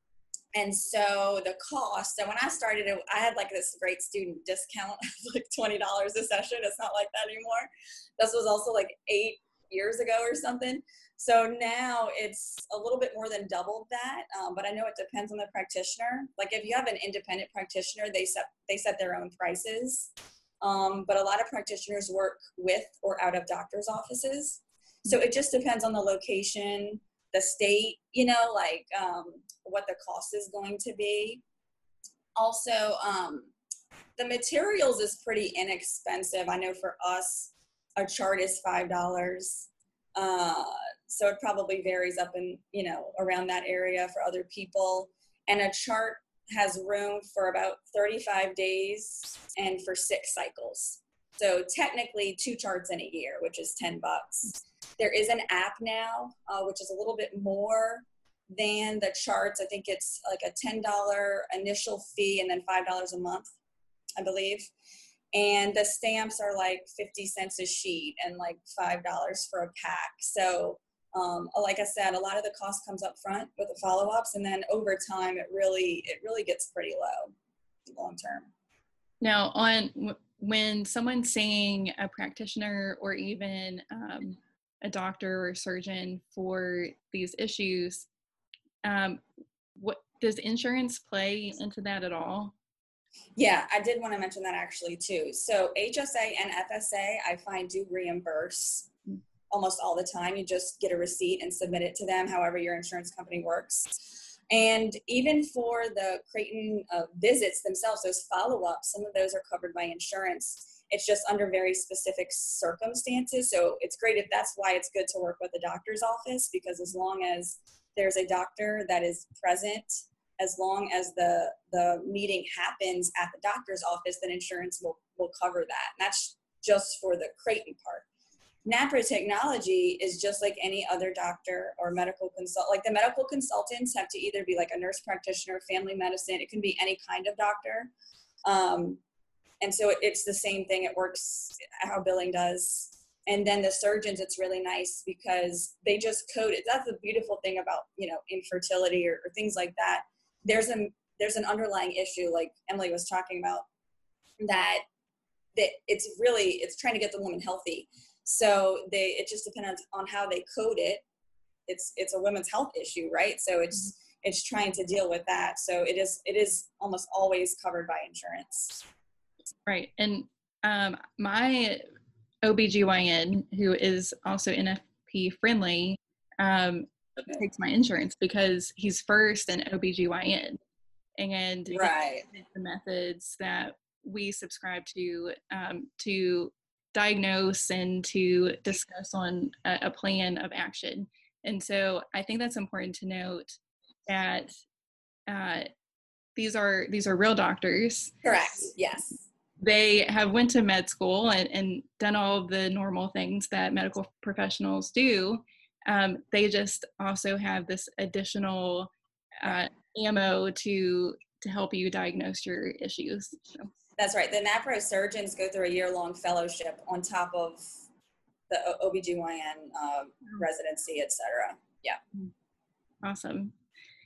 and so the cost, so when I started I had like this great student discount like $20 a session. It's not like that anymore. This was also like eight years ago or something. So now it's a little bit more than doubled that, um, but I know it depends on the practitioner. Like if you have an independent practitioner, they set they set their own prices. Um, but a lot of practitioners work with or out of doctors' offices, so it just depends on the location, the state, you know, like um, what the cost is going to be. Also, um, the materials is pretty inexpensive. I know for us, a chart is five dollars. Uh, so it probably varies up in you know around that area for other people. And a chart has room for about 35 days and for six cycles. So technically two charts in a year which is 10 bucks. There is an app now uh, which is a little bit more than the charts. I think it's like a $10 initial fee and then $5 a month i believe and the stamps are like 50 cents a sheet and like five dollars for a pack. So um, like i said a lot of the cost comes up front with the follow-ups and then over time it really it really gets pretty low long term. Now on when someone's seeing a practitioner or even um, a doctor or surgeon for these issues um, what does insurance play into that at all yeah, I did want to mention that actually too. So HSA and FSA, I find do reimburse almost all the time. You just get a receipt and submit it to them, however your insurance company works. And even for the Creighton uh, visits themselves, those follow ups, some of those are covered by insurance. It's just under very specific circumstances. So it's great if that's why it's good to work with the doctor's office because as long as there's a doctor that is present as long as the the meeting happens at the doctor's office, then insurance will will cover that. And that's just for the Creighton part. NaPro technology is just like any other doctor or medical consult. Like the medical consultants have to either be like a nurse practitioner, family medicine. It can be any kind of doctor. Um, and so it's the same thing. It works how billing does. And then the surgeons, it's really nice because they just code it. That's the beautiful thing about you know infertility or, or things like that there's a there's an underlying issue like Emily was talking about that that it's really it's trying to get the woman healthy. So they it just depends on how they code it. It's it's a women's health issue, right? So it's mm-hmm. it's trying to deal with that. So it is it is almost always covered by insurance. Right. And um, my OBGYN, who is also NFP friendly, um. Takes my insurance because he's first an OBGYN. And right. the methods that we subscribe to um, to diagnose and to discuss on a, a plan of action. And so I think that's important to note that uh, these are these are real doctors. Correct. Yes. They have went to med school and, and done all the normal things that medical professionals do. Um, they just also have this additional uh, ammo to to help you diagnose your issues. So. That's right. The NAPRO surgeons go through a year long fellowship on top of the OBGYN uh, residency, et cetera. Yeah. Awesome.